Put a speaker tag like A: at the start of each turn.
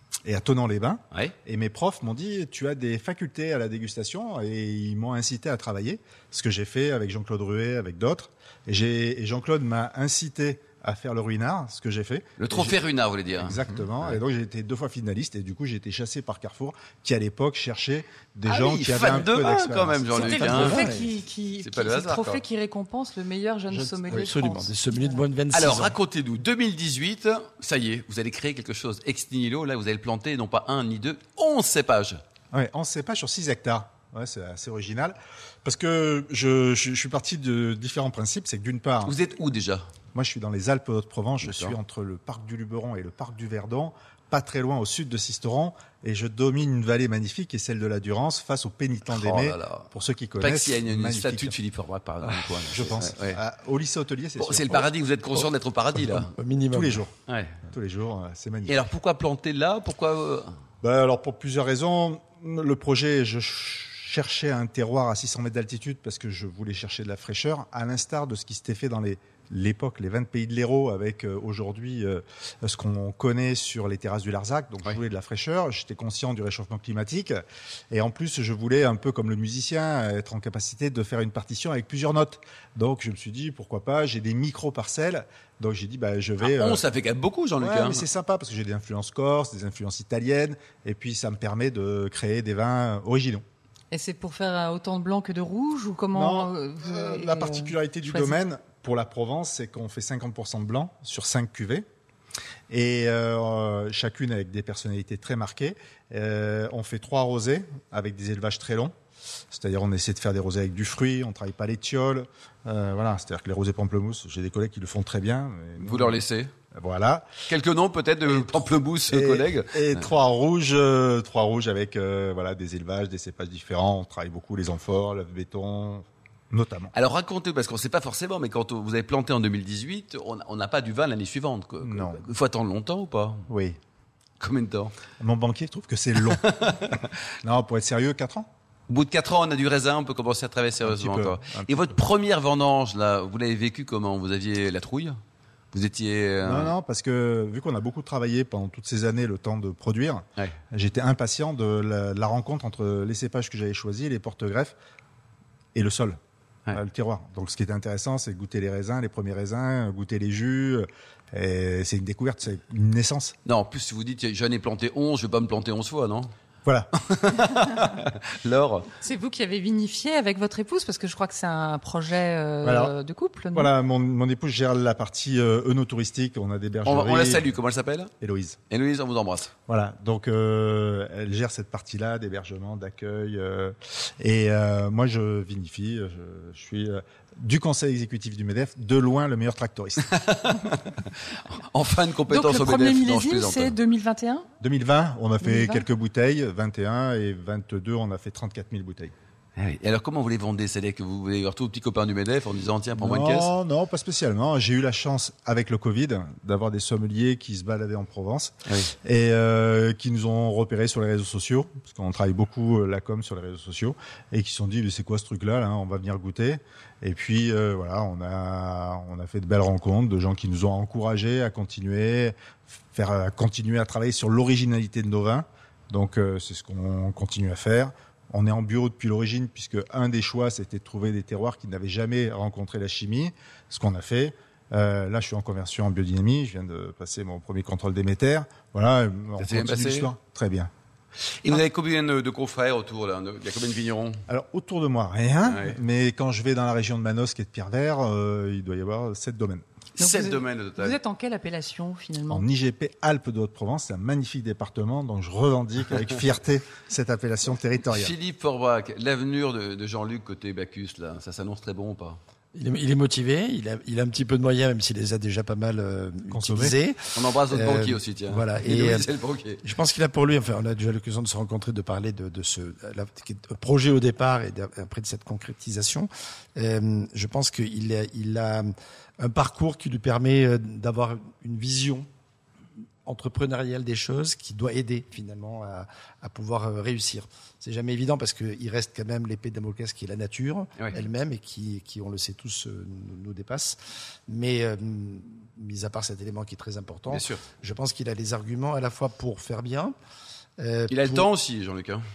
A: et à Tonon-les-Bains.
B: Oui.
A: Et mes profs m'ont dit, tu as des facultés à la dégustation et ils m'ont incité à travailler, ce que j'ai fait avec Jean-Claude Ruet, avec d'autres. Et, j'ai- et Jean-Claude m'a incité à faire le ruinard, ce que j'ai fait.
B: Le trophée Runard, vous voulez dire.
A: Exactement. Et donc j'ai été deux fois finaliste et du coup j'ai été chassé par Carrefour qui à l'époque cherchait des
B: Ah
A: gens
B: oui,
A: qui avaient
B: fan
A: un
B: de
A: peu
B: vin,
A: d'expérience.
B: quand même, Jean-Luc,
C: C'était
B: hein.
C: le trophée qui,
B: C'est
C: qui,
B: pas le
C: qui-
B: hasard,
C: trophée
B: quoi.
C: qui récompense le meilleur jeune sommelier de
D: Absolument,
C: France.
D: des sommeliers de moins de 26
B: Alors
D: ans.
B: racontez-nous, 2018, ça y est, vous allez créer quelque chose ex nihilo, là vous allez le planter, non pas un ni deux, 11 cépages.
A: Ouais, on sait pas sur 6 hectares. Ouais, c'est assez original. Parce que je, je, je suis parti de différents principes. C'est que d'une part,
B: Vous êtes où déjà
A: moi je suis dans les Alpes de Haute-Provence, je
B: D'accord.
A: suis entre le parc du Luberon et le parc du Verdon, pas très loin au sud de Sisteron, et je domine une vallée magnifique qui est celle de la Durance face au pénitent
B: Oh
A: d'Aimé.
B: là là.
A: Pour ceux qui
B: Pas
A: connaissent,
B: qu'il y a une, une
A: magnifique. Ah,
B: statue de Philippe Forbach par là, dans le coin, là.
A: je
B: C'est-
A: pense.
B: ouais.
A: À- au lycée hôtelier, c'est
B: Bon,
A: sûr.
B: c'est le paradis, vous êtes conscient d'être au paradis là.
D: Au minimum.
A: Tous les jours,
B: Ouais.
A: tous les jours, euh, c'est magnifique.
B: Et alors pourquoi planter là Pourquoi euh,
A: Bah, alors pour plusieurs raisons, le projet, je ch- cherchais un terroir à 600 mètres d'altitude parce que je voulais chercher de la fraîcheur, à l'instar de ce qui s'était fait dans les l'époque, les 20 pays de l'Hérault, avec euh, aujourd'hui euh, ce qu'on connaît sur les terrasses du Larzac. Donc
B: Ouais.
A: je voulais de la fraîcheur, j'étais conscient du réchauffement climatique, et en plus je voulais, un peu comme le musicien, être en capacité de faire une partition avec plusieurs notes. Donc je me suis dit, pourquoi pas, j'ai des micro-parcelles, donc j'ai dit, bah, je vais...
B: ah,
A: euh,
B: 11 ça fait quand même beaucoup Jean-Luc.
A: Ouais,
B: hein.
A: mais c'est sympa parce que j'ai des influences corses, des influences italiennes, et puis ça me permet de créer des vins originaux.
C: Et c'est pour faire euh, autant de blanc que de rouge ou comment
A: Non,
C: euh, vous-
A: Euh,
C: et,
A: la
C: euh,
A: particularité du
C: choisir.
A: domaine pour la Provence, c'est qu'on fait 50% de blanc sur 5 cuvées. Et euh, chacune avec des personnalités très marquées. Euh, on fait trois rosés avec des élevages très longs. C'est-à-dire, on essaie de faire des rosés avec du fruit, on travaille pas les tioles. Euh, voilà, c'est-à-dire que les rosés pamplemousse, j'ai des collègues qui le font très bien. mais nous,
B: Vous leur laissez
A: Voilà.
B: Quelques noms peut-être de pamplemousse
A: Et-
B: collègues
A: Et trois rouges, euh, trois rouges avec euh, voilà des élevages, des cépages différents. On travaille beaucoup les amphores, le béton, notamment.
B: Alors racontez, parce qu'on ne sait pas forcément, mais quand vous avez planté en 2018, on on n'a pas du vin l'année suivante. quoi.
A: Non.
B: Il faut attendre longtemps ou pas
A: Oui.
B: Combien de temps
A: Mon banquier trouve que c'est long. non, pour être sérieux, 4 ans
B: Au bout de 4 ans, on a du raisin, on peut commencer à travailler sérieusement.
A: Un petit peu,
B: quoi.
A: un
B: Et
A: petit
B: votre première vendange, là, vous l'avez vécu comment Vous aviez la trouille Vous étiez... euh,
A: Non, non, parce que vu qu'on a beaucoup travaillé pendant toutes ces années le temps de produire,
B: Ouais.
A: j'étais impatient de la, la rencontre entre les cépages que j'avais choisis, les porte-greffes et le sol.
B: Ouais.
A: euh, Le terroir. Donc, ce qui était intéressant, c'est de goûter les raisins, les premiers raisins, goûter les jus. euh, Et c'est une découverte, c'est une naissance.
B: Non, en plus, si vous dites, j'en ai planté 11, je vais pas me planter 11 fois, non
A: Voilà.
B: Laure
C: C'est vous qui avez vinifié avec votre épouse parce que je crois que c'est un projet euh,
A: Voilà.
C: de couple. non
A: Voilà, mon, mon épouse gère la partie euh, œnotouristique. On a des
B: on,
A: bergeries.
B: on la salue, comment elle s'appelle
A: Héloïse.
B: Héloïse, on vous embrasse.
A: Voilà, donc euh, elle gère cette partie-là d'hébergement, d'accueil. euh, et euh, moi, je vinifie. Je, je suis euh, du conseil exécutif du MEDEF, de loin le meilleur tractoriste.
B: En fin de
C: Donc
B: compétence
C: le
B: au
C: premier
B: BDF, non, je
C: millésime,
B: plaisante.
C: c'est 2021
A: 2020, on a fait
C: 2020.
A: quelques bouteilles, 21 et 22, on a fait 34 000 bouteilles.
B: Ah oui. Et alors, comment vous les vendez C'est-à-dire que vous allez voir tous vos petits copains du MEDEF en disant, tiens, prends-moi une caisse
A: non, non, pas spécialement. J'ai eu la chance avec le Covid d'avoir des sommeliers qui se baladaient en Provence
B: Ah oui.
A: et euh, qui nous ont repérés sur les réseaux sociaux, parce qu'on travaille beaucoup euh, la com sur les réseaux sociaux, et qui se sont dit, mais c'est quoi ce truc-là, là on va venir goûter. Et puis euh, voilà, on a, on a fait de belles rencontres, de gens qui nous ont encouragés à continuer, faire, à continuer à travailler sur l'originalité de nos vins. Donc euh, c'est ce qu'on continue à faire. On est en bio depuis l'origine, puisque un des choix, c'était de trouver des terroirs qui n'avaient jamais rencontré la chimie, ce qu'on a fait. Euh, là, je suis en conversion en biodynamie. Je viens de passer mon premier contrôle d'éméter. Voilà, on
B: s'est bien
A: continue
B: passé
A: l'histoire. Très bien.
B: Et vous avez combien de, de confrères autour là de- Il y a combien de vignerons
A: Alors, autour de moi, rien.
B: Ah Ouais.
A: Mais quand je vais dans la région de Manosque et de Pierrevert, euh, il doit y avoir sept domaines.
C: Donc,
B: Sept
C: vous êtes-
B: domaines au total.
C: Vous êtes en quelle appellation finalement
A: En IGP Alpes de Haute-Provence, c'est un magnifique département dont je revendique avec fierté cette appellation territoriale.
B: Philippe Forbrac, l'avenir de, de Jean-Luc côté Bacchus, là, ça s'annonce très bon ou pas
D: Il est, il est motivé, il a, il a un petit peu de moyens, même s'il les a déjà pas mal euh,
A: Consommés.
D: utilisés.
B: On embrasse notre
D: Euh,
B: banquier aussi, tiens.
D: voilà.
B: Et,
D: Et, euh,
B: le banquier.
D: Je pense qu'il a pour lui, enfin, on a déjà l'occasion de se rencontrer, de parler de, de ce la- qui est- projet au départ et d'a- après de cette concrétisation. Euh, je pense qu'il a, il a un parcours qui lui permet euh, d'avoir une vision entrepreneuriale des choses qui doit aider finalement à, à pouvoir euh, réussir. C'est jamais évident parce qu'il reste quand même l'épée de Damoclès qui est la nature
B: Ouais.
D: elle-même et qui, qui, on le sait tous, euh, nous, nous dépasse. Mais euh, mis à part cet élément qui est très important,
B: Bien sûr.
D: je pense qu'il a les arguments à la fois pour faire bien. euh,
B: Il a le
D: pour-
B: temps aussi, Jean-Luc. hein.